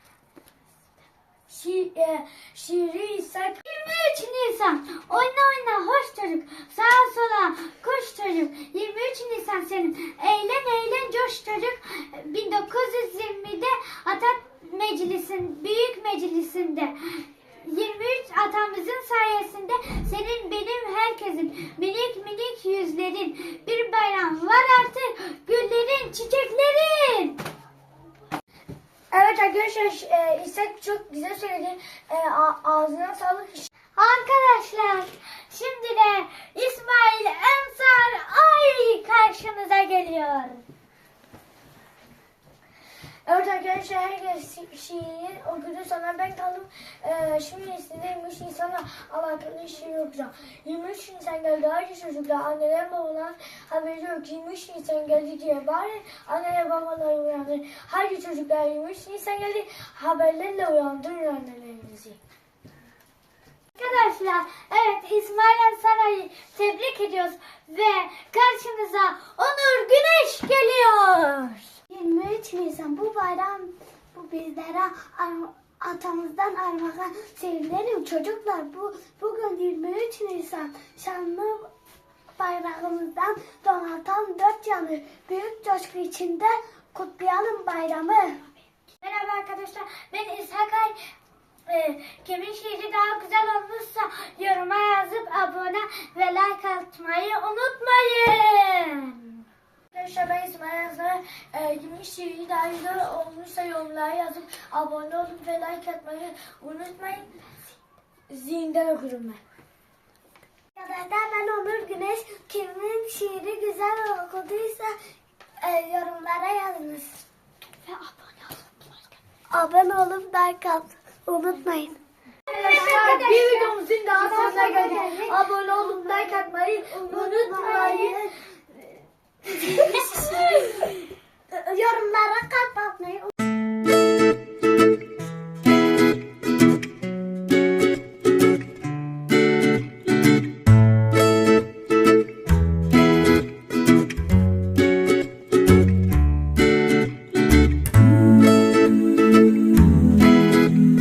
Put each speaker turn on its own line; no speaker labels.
Şi, e, şiiri ise
23 Nisan. Oyna oyna hoş çocuk. Sağa sola koş çocuk. 23 Nisan senin. Eğlen eğlen coş çocuk. 1920'de Atat Meclis'in büyük meclisinde. 23 atamızın sayesinde senin herkesin minik minik yüzlerin bir bayram var artık güllerin çiçeklerin
Evet arkadaşlar e, İshak çok güzel söyledi. E, ağzına sağlık.
Arkadaşlar şimdi de İsmail Ensar Ay karşınıza geliyor.
Herkes şi- şiiri okudu sonra ben kaldım. Ee, şimdi size 23 Nisan'la alakalı şiir okuyacağım. 23 Nisan geldi ayrıca çocuklar anneler babalar haberi yok. 23 Nisan geldi diye bari anneler babalar uyandı. Haydi çocuklar 23 Nisan geldi haberlerle uyandırın annelerinizi.
Arkadaşlar evet İsmail Ensar'ı tebrik ediyoruz ve karşınıza Onur Güneş geliyor.
23 Nisan bu bayram bu bizlere atamızdan armağan sevgilerim çocuklar bu bugün 23 Nisan şanlı bayrağımızdan donatan dört yanı büyük coşku içinde kutlayalım bayramı.
Merhaba arkadaşlar ben İshak Ay. Ee, kimin şiiri daha güzel olmuşsa yoruma yazıp abone ve like atmayı unutmayın.
Arkadaşlar ben İsmail Yazar. E, 20 şiiri daha güzel olmuşsa yorumlara yazıp abone olun ve like atmayı unutmayın. Zihinden okurum ben.
Arkadaşlar ben Onur Güneş kimin şiiri güzel okuduysa e, yorumlara yazınız. Ve abone olun. Abone olup like at. Unutmayın.
Arkadaşlar bir videomuzun daha sonuna geldik. Abone olup like atmayı unutmayın.